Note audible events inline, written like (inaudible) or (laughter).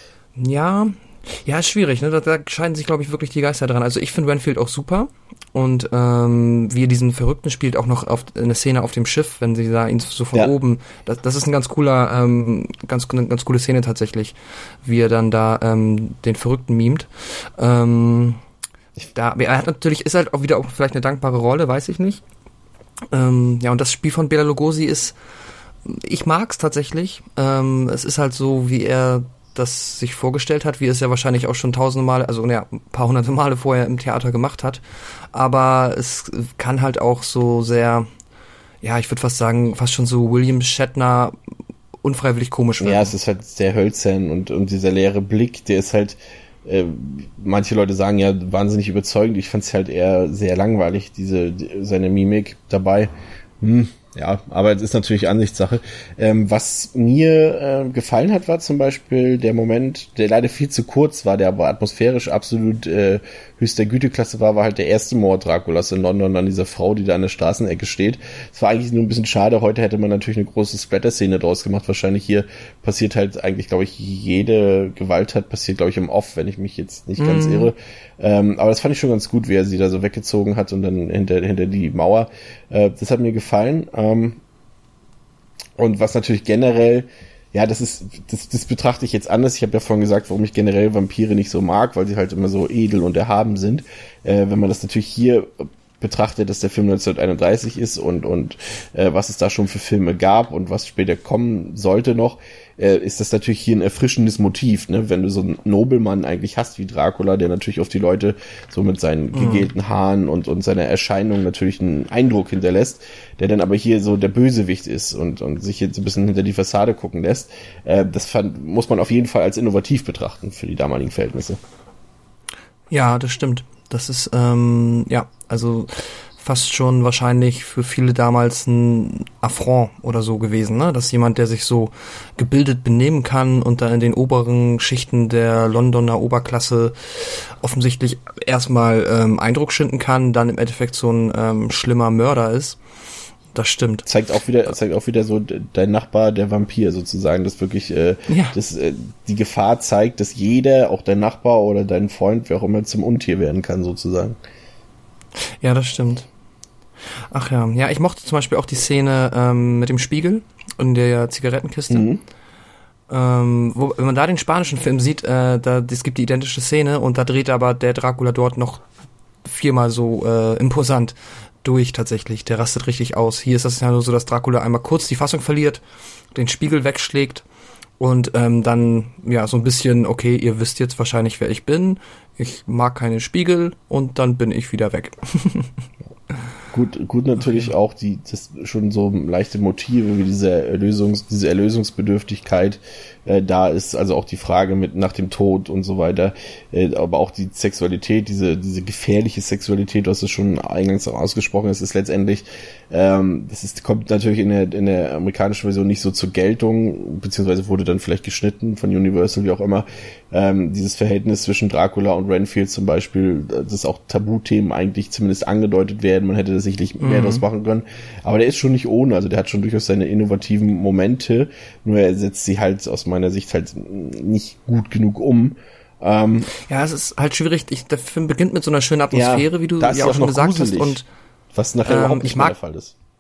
Ja, ja, ist schwierig, ne? Da, da scheiden sich, glaube ich, wirklich die Geister dran. Also ich finde Renfield auch super. Und ähm, wie er diesen Verrückten spielt, auch noch auf eine Szene auf dem Schiff, wenn sie da ihn so von Ja. oben. Das, das ist ein ganz cooler, ähm, ganz, eine ganz coole Szene tatsächlich, wie er dann da ähm, den Verrückten mimt. Ähm, da, er hat natürlich, ist halt auch wieder auch vielleicht eine dankbare Rolle, weiß ich nicht. Ähm, ja, und das Spiel von Bela Lugosi ist, ich mag's tatsächlich. Ähm, es ist halt so, wie er das sich vorgestellt hat, wie es ja wahrscheinlich auch schon tausende Male, also ja, ein paar hunderte Male vorher im Theater gemacht hat. Aber es kann halt auch so sehr, ja, ich würde fast sagen, fast schon so William Shatner unfreiwillig komisch werden. Ja, es ist halt sehr hölzern und, und dieser leere Blick, der ist halt, äh, manche Leute sagen ja wahnsinnig überzeugend. Ich fand es halt eher sehr langweilig, diese, die, seine Mimik dabei. Hm, ja, aber es ist natürlich Ansichtssache. Ähm, was mir äh, gefallen hat, war zum Beispiel der Moment, der leider viel zu kurz war, der aber atmosphärisch absolut äh, höchster Güteklasse war, war halt der erste Mord Draculas in London an dieser Frau, die da an der Straßenecke steht. Es war eigentlich nur ein bisschen schade. Heute hätte man natürlich eine große Splatter-Szene draus gemacht. Wahrscheinlich hier passiert halt eigentlich, glaube ich, jede Gewalttat passiert, glaube ich, im Off, wenn ich mich jetzt nicht ganz irre. Ähm, aber das fand ich schon ganz gut, wie er sie da so weggezogen hat und dann hinter, hinter die Mauer. Äh, das hat mir gefallen. Ähm, und was natürlich generell, ja, das ist, das, das betrachte ich jetzt anders. Ich habe ja vorhin gesagt, warum ich generell Vampire nicht so mag, weil sie halt immer so edel und erhaben sind. Äh, wenn man das natürlich hier betrachtet, dass der Film 1931 ist und, und äh, was es da schon für Filme gab und was später kommen sollte noch, äh, ist das natürlich hier ein erfrischendes Motiv, ne? Wenn du so einen Nobelmann eigentlich hast wie Dracula, der natürlich auf die Leute so mit seinen gegelten Haaren und, und seiner Erscheinung natürlich einen Eindruck hinterlässt, der dann aber hier so der Bösewicht ist und, und sich jetzt ein bisschen hinter die Fassade gucken lässt. Äh, das fand, muss man auf jeden Fall als innovativ betrachten für die damaligen Verhältnisse. Ja, das stimmt. Das ist, ähm, ja, also fast schon wahrscheinlich für viele damals ein Affront oder so gewesen, ne? Dass jemand, der sich so gebildet benehmen kann und da in den oberen Schichten der Londoner Oberklasse offensichtlich erstmal ähm, Eindruck schinden kann, dann im Endeffekt so ein ähm, schlimmer Mörder ist. Das stimmt. Zeigt auch wieder, zeigt auch wieder so dein Nachbar, der Vampir sozusagen, dass wirklich äh, Ja. das, äh, die Gefahr zeigt, dass jeder, auch dein Nachbar oder dein Freund, wer auch immer, zum Untier werden kann sozusagen. Ja, das stimmt. Ach ja, ja, ich mochte zum Beispiel auch die Szene ähm, mit dem Spiegel in der Zigarettenkiste. Mhm. Ähm, wo, wenn man da den spanischen Film sieht, äh, da es gibt die identische Szene und da dreht aber der Dracula dort noch viermal so äh, imposant durch tatsächlich. Der rastet richtig aus. Hier ist das ja nur so, dass Dracula einmal kurz die Fassung verliert, den Spiegel wegschlägt und ähm, dann ja so ein bisschen, okay, ihr wisst jetzt wahrscheinlich, wer ich bin. Ich mag keine Spiegel und dann bin ich wieder weg. (laughs) Gut, gut natürlich auch die, das schon so leichte Motive wie diese Erlösungs, diese Erlösungsbedürftigkeit äh, da ist, also auch die Frage mit nach dem Tod und so weiter, äh, aber auch die Sexualität, diese, diese gefährliche Sexualität, du hast es schon eingangs auch ausgesprochen, es ist letztendlich, ähm, das ist, kommt natürlich in der, in der amerikanischen Version nicht so zur Geltung, beziehungsweise wurde dann vielleicht geschnitten von Universal, wie auch immer, ähm, dieses Verhältnis zwischen Dracula und Renfield zum Beispiel, dass auch Tabuthemen eigentlich zumindest angedeutet werden, man hätte da sicherlich mehr Mhm. draus machen können, aber der ist schon nicht ohne, also der hat schon durchaus seine innovativen Momente, nur er setzt sie halt aus meiner Sicht halt nicht gut genug um. Ähm, Ja, es ist halt schwierig. Ich, der Film beginnt mit so einer schönen Atmosphäre, wie du ja sie auch schon gesagt gruselig, hast. Und was nachher ähm, überhaupt ich nicht mehr mag- der Fall ist.